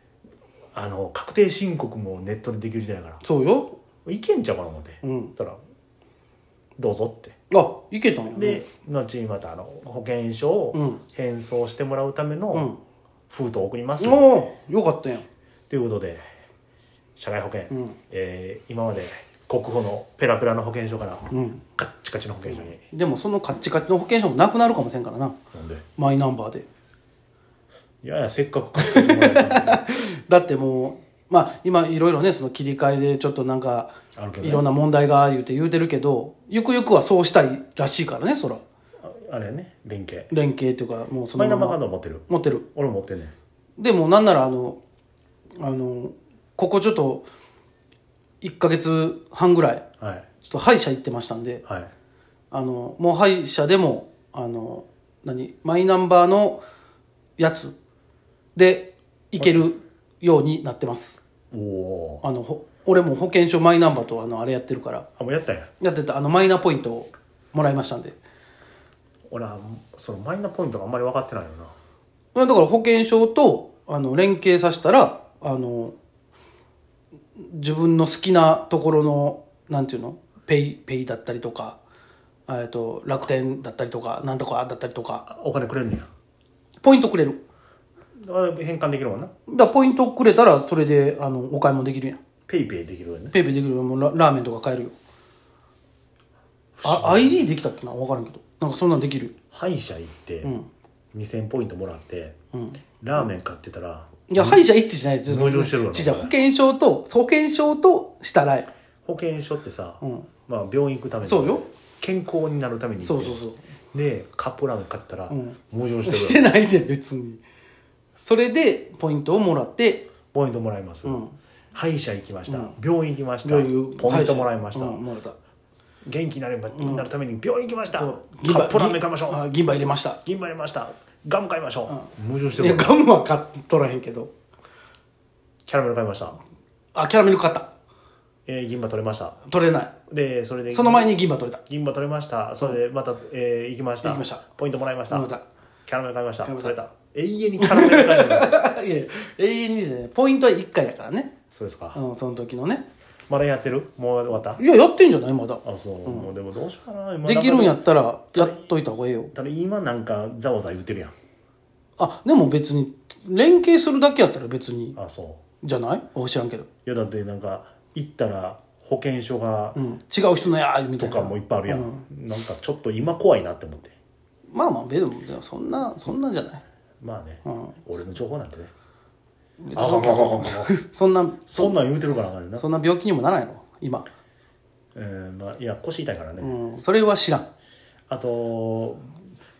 あの確定申告もネットでできる時代やからそうよいけんちゃうかな思って、うんそしたら「どうぞ」ってあ行けたんやねで、後にまたあの保険証うをん返送してもらうためうのん封筒を送りますよおおよかったやんということで社会保険、うんえー今まで国保のペラペラの保険証からうんカッチカチの保険証に、でもそのカッチカチの保険証もなくなるかもしれんからななんでマイナンバーでいやいやせっかく買ってもらえたのにだってもうまあ今いろいろねその切り替えでちょっとなんかあるけどねいろんな問題が言うて言うてるけどゆくゆくはそうしたいらしいからねそらああれやね連携連携っていうかもうそマイナのまンバーカまード持ってる持ってる俺持ってんねんでもなんならあのあのここちょっと1ヶ月半ぐらいはいちょっと歯医者行ってましたんではいあのもう歯医者でもあの何マイナンバーのやつで行けるようになってますおおあのほ俺も保険証マイナンバーとあのあれやってるからあもうやったんややってたあのマイナポイントをもらいましたんで俺はそのマイナポイントがあんまり分かってないよなまあだから保険証とあの連携させたらあの自分の好きなところのなんていうのペイペイだったりとか、えっと楽天だったりとかなんとかだったりとかあお金くれんねやポイントくれるだから返還できるもんなだからポイントくれたらそれであのお買い物できるやんペイペイできるよねペイペイできるよもうララーメンとか買えるよあ ID できたっけな分からんけどなんかそんなんできるよ歯医者行ってうん2000ポイントもらってうんラーメン買ってたらいや、歯医者一致しないです矛盾してるわなちっちゃい保険証と、保険証としたらえ保険証ってさ、うんまあ、病院行くためにそうよ健康になるためにそうそうそうでカップラーメン買ったら、ん矛盾 え。ししててるないで、別に。それで、ポイントをもらって、ポイントもらいます、うん歯医者行きました、うん病院行きましたどういうポイントもらいました、うんもらった。元気になれば、なるために病院行きましたカそうップラーメン買いましょうあ銀歯入れました。銀歯入れましたガム買いましょう、矛盾していや、るわガムは買っとらへんけど。キャラメル買いましたあ、キャラメル買った。えー銀歯取れました取れないでそれでその前に銀歯取れた 銀歯取れましたそれでまた、えー行きました行きましたポイントもらいましたもらったキャラメル買いました買いま取したれた永遠にキャラメル買いま したいやいや永遠にですねポイントは1回やからねそうですか、うんその時のねまだやってるもう終わったいややってんじゃないまだあそう、もうでもどうしようかな今できるんやったらやっといた方がええよただ今なんかざわざわ言ってるやんあでも別に連携するだけやったら別にあそうじゃないお知らんけど、いやだってなんか行ったら保険証がうん、違う人のやーみたといなかもいっぱいあるやん、なんかちょっと今怖いなって思ってまあまあでもでもそんなそんなんじゃないまあね、うん俺の情報なんてね別あにそうそそうそ そんなそんなん言うてるからなんでな、そんな病気にもならないの今、えーまあ、いや腰痛いからね、うん、それは知らんあと